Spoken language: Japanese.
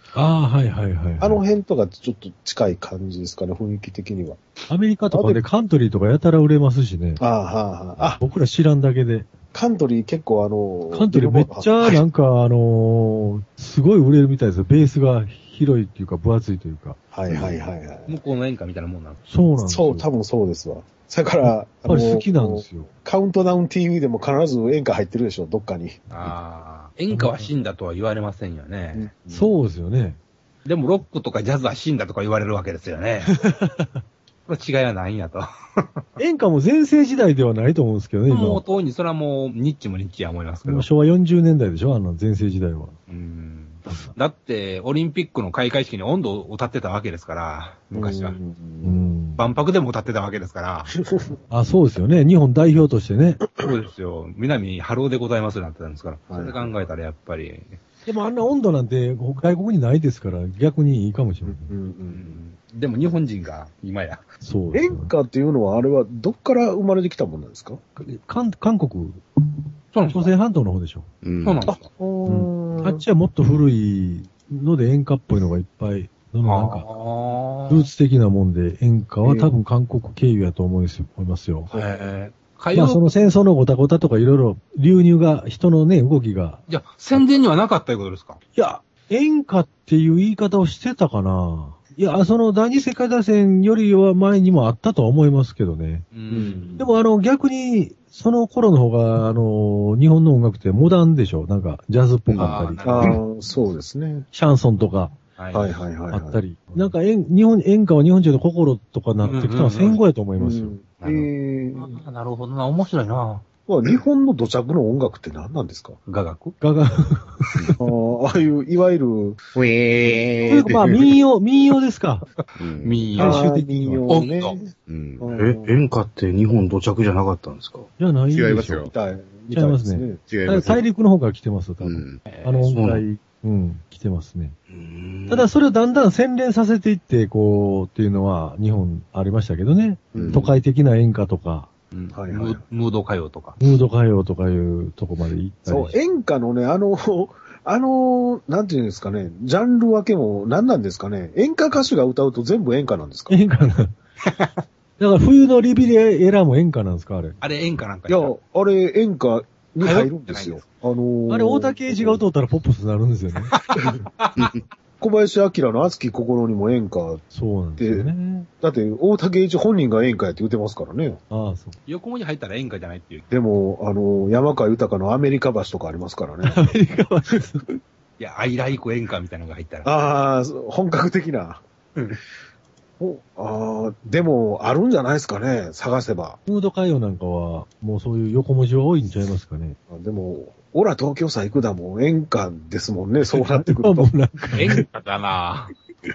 ああ、はいはいはい。あの辺とかちょっと近い感じですかね、雰囲気的には。アメリカとかでカントリーとかやたら売れますしね。ああ、はあ、はあ。あ、僕ら知らんだけで。カントリー結構あのーカントリーめっちゃなんか、あのーすごい売れるみたいですよ。ベースが広いっていうか、分厚いというか。はいはいはいはい。向こうの演歌みたいなもんなんですそうなんですよ。そう、多分そうですわ。だから、やっやっぱり好きなんですよ。カウントダウン TV でも必ず演歌入ってるでしょ、どっかに。ああ。演歌は死んだとは言われませんよね。そうですよね。でもロックとかジャズは死んだとか言われるわけですよね。これ違いはないんやと。演歌も全盛時代ではないと思うんですけどね、今。もうも当にそれはもうニッチもニッチや思いますけどう。昭和40年代でしょあの、全盛時代は。うんだって、オリンピックの開会式に温度を歌ってたわけですから、昔はう。うんん。万博でも歌ってたわけですから。あ、そうですよね。日本代表としてね。そうですよ。南ハローでございますなんてたんですから。そはいれで考えたらやっぱり。でもあんな温度なんて外国にないですから、逆にいいかもしれない。うんううんんでも日本人が今や。そうですよ演ね。歌っていうのは、あれはどっから生まれてきたものなんですか韓韓国、そう朝鮮半島の方でしょ。うんそうなんですか。うんあっちはもっと古いので演歌っぽいのがいっぱい、そのなんか、ルーツ的なもんで演歌は多分韓国経由やと思うんですよ思いますよ。あーへえ。火まあそ曜、の戦争のごたごたとかいろいろ流入が、人のね、動きが。じゃあ宣伝にはなかったいうことですかいや、演歌っていう言い方をしてたかな。いや、その第二次世界大戦よりは前にもあったとは思いますけどね。う。うんんでもあの逆に、その頃の方が、あの、日本の音楽ってモダンでしょなんか、ジャズっぽかったりあ、ああ、そうですね。シャンソンとかははいはいはい。あったり。なんか演、日本、演歌は日本中の心とかなってきたのは戦後やと思いますよ。うんえーあーなるほどな。面白いな。まあ日本の土着の音楽って何なんで すか雅楽がが、あーああいう、いわゆる、ふえという ーっかて。まあ民謡、民謡ですか。うん民最謡。終的にはあー民謡音ね。うんうんえ、演歌って日本土着じゃなかったんですかじゃない違いでましすょよみ。たい、みたいです違いね。違いだからます大陸の方から来てますよ、多う分。ん。あの音そうな階、うん、来てますね。たただ、それをだんだん洗練させていって、こう、っていうのは日本ありましたけどね。うん都会的な演歌とか、うんはいはいムムード歌謡とか。ムード歌謡とかいうとこまで行ったりそうし、て。演歌のね、あの、あの、なんていうんですかね、ジャンル分けも何なんですかね、演歌歌手が歌うと全部演歌なんですかい演歌な。だから冬のリビエラも演歌なんですかあれ。あれ演歌なんかや、したあれ演歌に入るんですよ。あのーあれ、大竹栄一が歌ったらポップスになるんですよね。小林明の熱き心にも演歌。そうなんですよね。だって、大竹栄一本人が演歌やって言ってますからね。ああ、そう。横文字入ったら演歌じゃないっていう。でも、あのー山川豊のアメリカ橋とかありますから ね。アメリカはですいや、アイライコ演歌みたいなのが入ったら。ああ、そう本格的な。ほああ、でも、あるんじゃないですかね、探せば。ムード歌謡なんかは、もうそういう横文字は多いんちゃいますかね。あでも、オラ東京さ行くだもん、演歌ですもんね、そうなって く今るもと。うなんか、演歌だな